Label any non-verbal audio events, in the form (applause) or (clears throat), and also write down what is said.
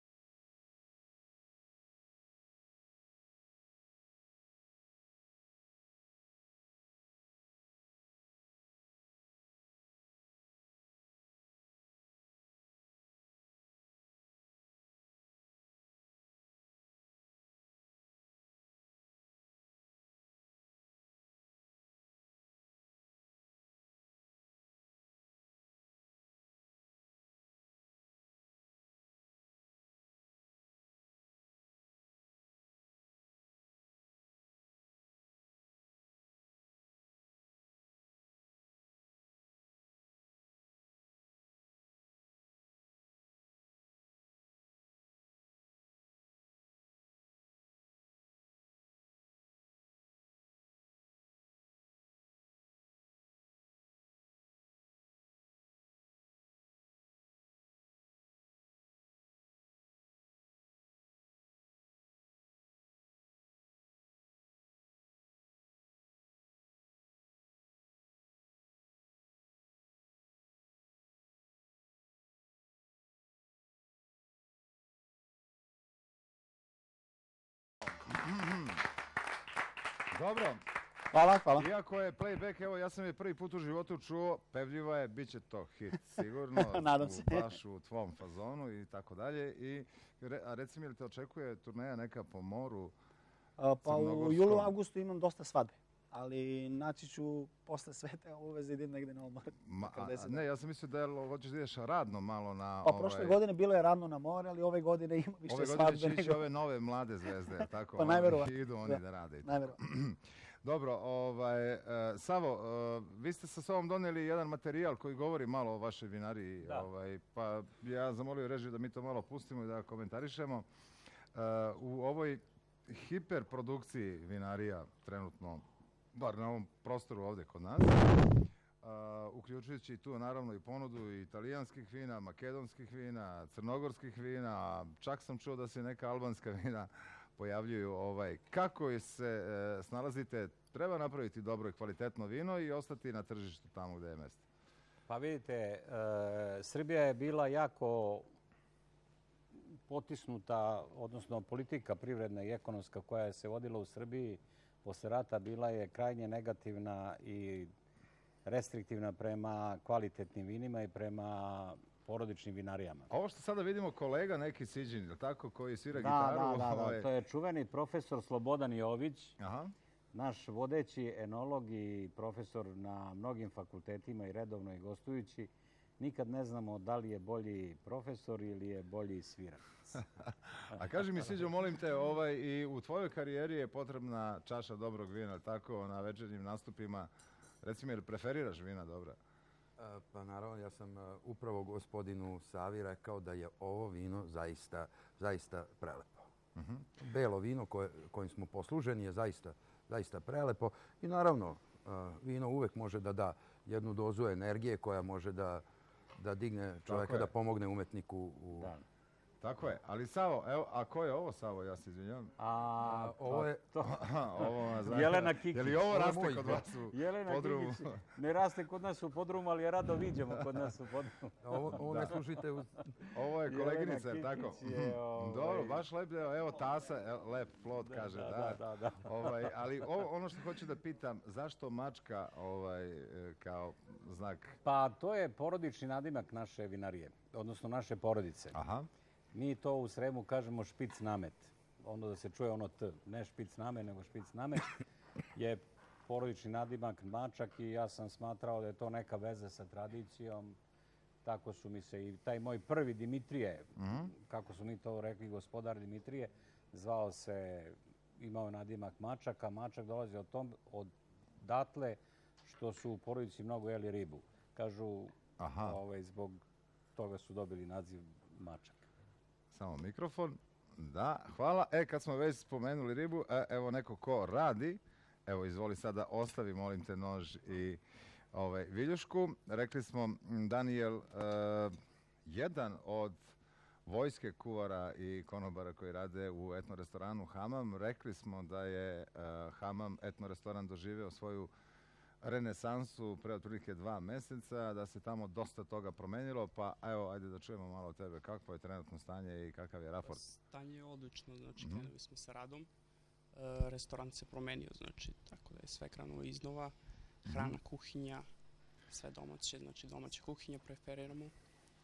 Dobro. Hvala, hvala. Iako je playback, evo ja sam je prvi put u životu čuo, pevljiva je, bit će to hit, sigurno, (laughs) Nadam se. baš u tvom fazonu i tako dalje. I, a reci mi, li te očekuje turneja neka po moru? A, Pa u julu, augustu imam dosta svadbe. Ali naći ću posle sve te obaveze idem negde na odmor. Ma, a- ne, ja sam mislio da je, hoćeš da ideš radno malo na... Pa prošle godine bilo je radno na more, ali ove godine (laughs) ima više Ove godine svadbe će ići nego... ove nove mlade zvezde, (laughs) tako? Pa Oni najverovatno, Idu oni da. da rade. (clears throat) Dobro, ovaj, e, Savo, e, vi ste sa sobom donijeli jedan materijal koji govori malo o vašoj vinariji, Da. ovaj, pa ja zamolio režiju da mi to malo pustimo i da komentarišemo. E, u ovoj hiperprodukciji vinarija trenutno, bar na ovom prostoru ovdje kod nas, uključujući tu naravno i ponudu i italijanskih vina, makedonskih vina, crnogorskih vina, a čak sam čuo da se neka albanska (laughs) vina pojavljuju. Ovaj, kako se e, snalazite? Treba napraviti dobro i kvalitetno vino i ostati na tržištu tamo gdje je mjesto. Pa vidite, e, Srbija je bila jako potisnuta, odnosno politika privredna i ekonomska koja je se vodila u Srbiji posle rata bila je krajnje negativna i restriktivna prema kvalitetnim vinima i prema porodičnim vinarijama. A ovo što sada vidimo kolega neki Siđin, je tako, koji svira Da, gitaru. da, da, ovaj, da, to je čuveni profesor Slobodan Jović, Aha. naš vodeći enolog i profesor na mnogim fakultetima i redovno i gostujući. Nikad ne znamo da li je bolji profesor ili je bolji svirač. (laughs) A kaži mi, Siđo, molim te, ovaj, i u tvojoj karijeri je potrebna čaša dobrog vina, tako, na večernjim nastupima. Reci mi, jel preferiraš vina dobra? E, Pa naravno, ja sam e, upravo gospodinu Savi rekao da je ovo vino zaista, zaista prelepo. Belo vino koje, kojim smo posluženi je zaista, zaista prelepo. I naravno, e, vino uvek može da da jednu dozu energije koja može da, da digne čovjeka, je. da pomogne umetniku u... Da. Tako je, ali Savo, evo, a ko je ovo Savo, ja se izvinjavam? A, ovo je- to- Aha, (laughs) ovo zanima. Jelena Kikić. Je li ovo raste kod vas u Jelena podrumu? Kikić ne raste kod nas u podrumu, ali je rado viđemo kod nas u podrumu. (laughs) Ovo, ovo ne slušajte uz... Ovo je koleginica, je tako? Kikić je, (laughs) ovaj- Dobro, baš lep, evo, evo tasa, evo, lep plod, kaže, da. da, da, da. Ovaj, ali ovo, ono što hoću da pitam, zašto mačka ovaj, e, kao znak? Pa to je porodični nadimak naše vinarije, odnosno naše porodice. Aha, Mi to u Sremu kažemo špic namet. Onda da se čuje ono T, ne špic namet, nego špic namet, (laughs) je porodični nadimak mačak i ja sam smatrao da je to neka veza sa tradicijom. Tako su mi se i taj moj prvi Dimitrije, kako su mi to rekli, gospodar Dimitrije, zvao se, imao nadimak mačak, a mačak dolazi od, tom, od datle što su u porodici mnogo jeli ribu. Kažu, Aha. ovaj, zbog toga su dobili naziv mačak. Samo mikrofon. Da, hvala. E, kad smo već spomenuli ribu, e, evo neko ko radi, evo izvoli sada ostavi, molim te, nož i ovaj, viljušku. Rekli smo, Daniel, e, jedan od vojske kuvara i konobara koji rade u etno restoranu Hamam. Rekli smo da je e, Hamam etno restoran doživio svoju renesansu pre otprilike dva mjeseca, da se tamo dosta toga promenilo, pa evo, ajde da čujemo malo od tebe kakvo je trenutno stanje i kakav je raport. Stanje je odlično, znači Mhm. krenuli smo sa radom. E, restoran se promenio, znači tako da je sve krenulo iznova. Mhm. Hrana, kuhinja, sve domaće, znači domaća kuhinja preferiramo.